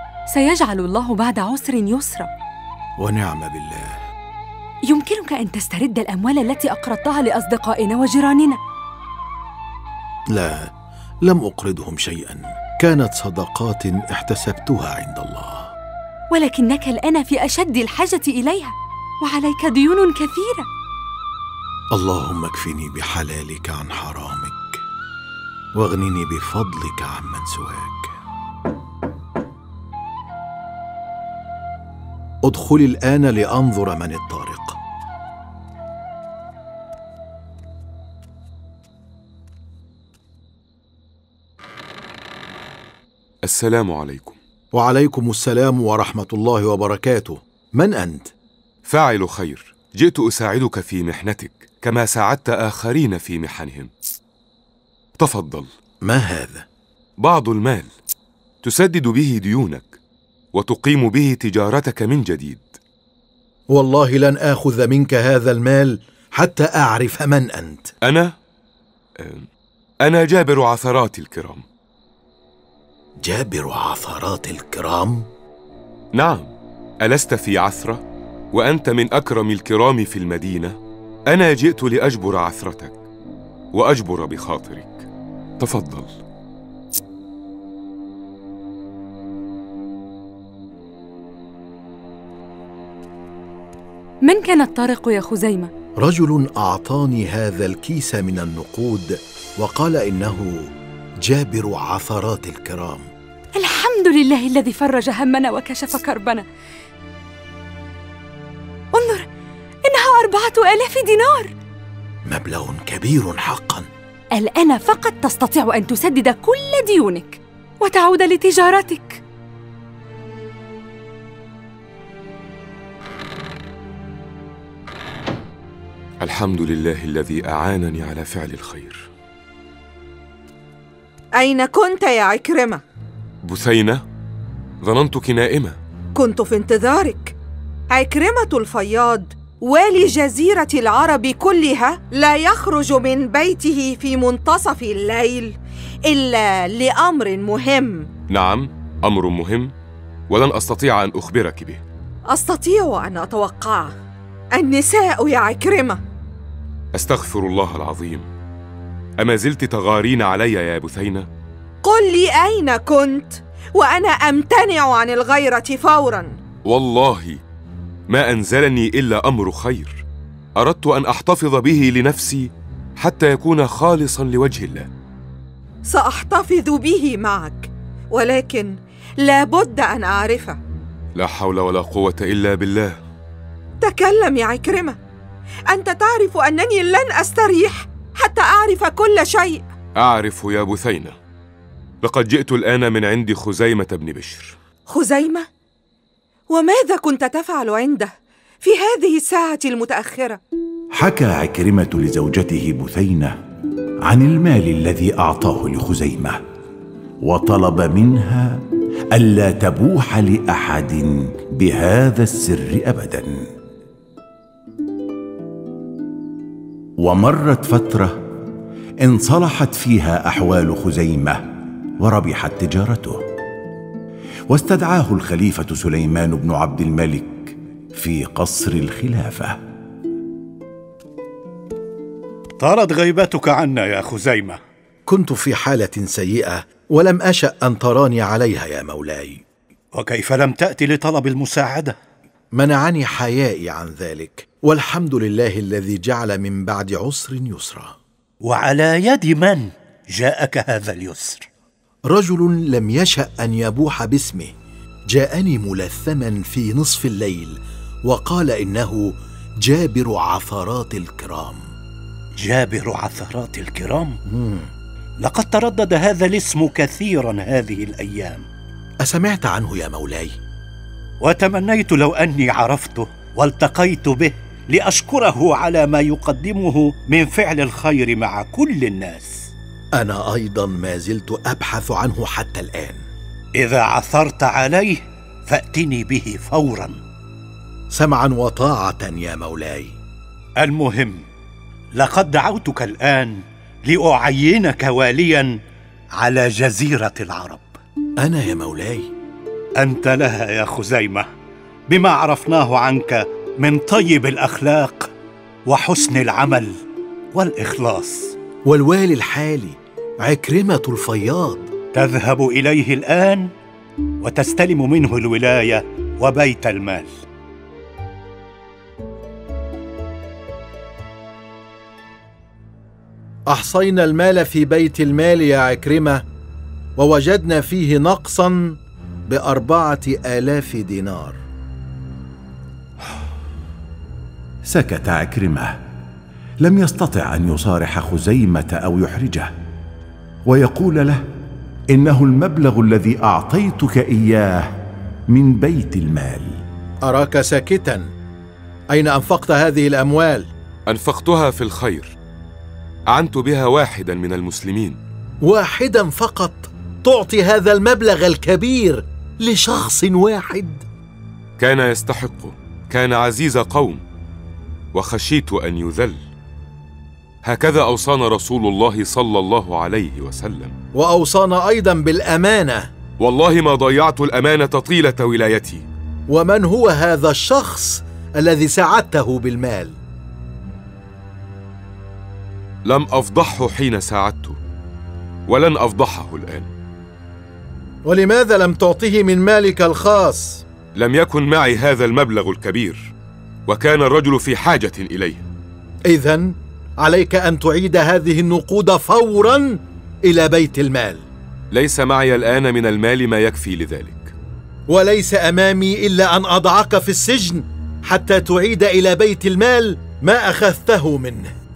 سيجعل الله بعد عسر يسرا. ونعم بالله. يمكنك أن تسترد الأموال التي أقرضتها لأصدقائنا وجيراننا. لا لم أقرضهم شيئا. كانت صدقات احتسبتها عند الله. ولكنك الآن في أشد الحاجة إليها. وعليك ديون كثيرة. اللهم اكفني بحلالك عن حرامك واغنني بفضلك عمن سواك. ادخل الآن لأنظر من الطارق. السلام عليكم. وعليكم السلام ورحمة الله وبركاته. من أنت؟ فاعل خير. جئت أساعدك في محنتك كما ساعدت آخرين في محنهم. تفضل. ما هذا؟ بعض المال. تسدد به ديونك. وتقيم به تجارتك من جديد. والله لن آخذ منك هذا المال حتى أعرف من أنت. أنا؟ أنا جابر عثرات الكرام. جابر عثرات الكرام؟ نعم ألست في عثرة؟ وأنت من أكرم الكرام في المدينة؟ أنا جئت لأجبر عثرتك وأجبر بخاطرك. تفضل. من كان الطارق يا خزيمة؟ رجل أعطاني هذا الكيس من النقود وقال إنه جابر عثرات الكرام. الحمد لله الذي فرج همنا وكشف كربنا. انظر إنها أربعة آلاف دينار. مبلغ كبير حقا. الآن فقط تستطيع أن تسدد كل ديونك وتعود لتجارتك. الحمد لله الذي أعانني على فعل الخير. أين كنت يا عكرمة؟ بثينة ظننتك نائمة. كنت في انتظارك. عكرمة الفياض والي جزيرة العرب كلها لا يخرج من بيته في منتصف الليل إلا لأمر مهم. نعم أمر مهم ولن أستطيع أن أخبرك به. أستطيع أن أتوقعه. النساء يا عكرمة. أستغفر الله العظيم. أما زلت تغارين علي يا بثينة؟ قل لي أين كنت وأنا أمتنع عن الغيرة فوراً. والله ما أنزلني إلا أمر خير. أردت أن أحتفظ به لنفسي حتى يكون خالصا لوجه الله. سأحتفظ به معك ولكن لابد أن أعرفه. لا حول ولا قوة إلا بالله. تكلم يا عكرمة. أنت تعرف أنني لن أستريح حتى أعرف كل شيء أعرف يا بثينة لقد جئت الآن من عند خزيمة بن بشر خزيمة؟ وماذا كنت تفعل عنده في هذه الساعة المتأخرة؟ حكى عكرمة لزوجته بثينة عن المال الذي أعطاه لخزيمة وطلب منها ألا تبوح لأحد بهذا السر أبدا ومرت فترة انصلحت فيها أحوال خزيمة وربحت تجارته. واستدعاه الخليفة سليمان بن عبد الملك في قصر الخلافة. طالت غيبتك عنا يا خزيمة. كنت في حالة سيئة ولم أشأ أن تراني عليها يا مولاي. وكيف لم تأتي لطلب المساعدة؟ منعني حيائي عن ذلك. والحمد لله الذي جعل من بعد عسر يسرا وعلى يد من جاءك هذا اليسر؟ رجل لم يشأ أن يبوح باسمه جاءني ملثما في نصف الليل وقال إنه جابر عثرات الكرام جابر عثرات الكرام؟ مم. لقد تردد هذا الاسم كثيرا هذه الأيام أسمعت عنه يا مولاي؟ وتمنيت لو أني عرفته والتقيت به لأشكره على ما يقدمه من فعل الخير مع كل الناس. أنا أيضا ما زلت أبحث عنه حتى الآن. إذا عثرت عليه فأتني به فورا. سمعا وطاعة يا مولاي. المهم لقد دعوتك الآن لأعينك واليا على جزيرة العرب. أنا يا مولاي. أنت لها يا خزيمة بما عرفناه عنك من طيب الأخلاق وحسن العمل والإخلاص. والوالي الحالي عكرمة الفياض. تذهب إليه الآن وتستلم منه الولاية وبيت المال. أحصينا المال في بيت المال يا عكرمة ووجدنا فيه نقصا بأربعة آلاف دينار. سكت عكرمه لم يستطع أن يصارح خزيمة أو يحرجه. ويقول له إنه المبلغ الذي أعطيتك إياه من بيت المال. أراك ساكتا. أين أنفقت هذه الأموال؟ أنفقتها في الخير. أعنت بها واحدا من المسلمين. واحدا فقط. تعطي هذا المبلغ الكبير لشخص واحد. كان يستحقه كان عزيز قوم. وخشيت أن يذل. هكذا أوصانا رسول الله صلى الله عليه وسلم. وأوصانا أيضا بالأمانة. والله ما ضيعت الأمانة طيلة ولايتي. ومن هو هذا الشخص الذي ساعدته بالمال؟ لم أفضحه حين ساعدته ولن أفضحه الآن. ولماذا لم تعطه من مالك الخاص؟ لم يكن معي هذا المبلغ الكبير. وكان الرجل في حاجة إليه. اذا عليك أن تعيد هذه النقود فورا إلى بيت المال. ليس معي الآن من المال ما يكفي لذلك. وليس أمامي إلا أن أضعك في السجن حتى تعيد إلى بيت المال ما أخذته منه.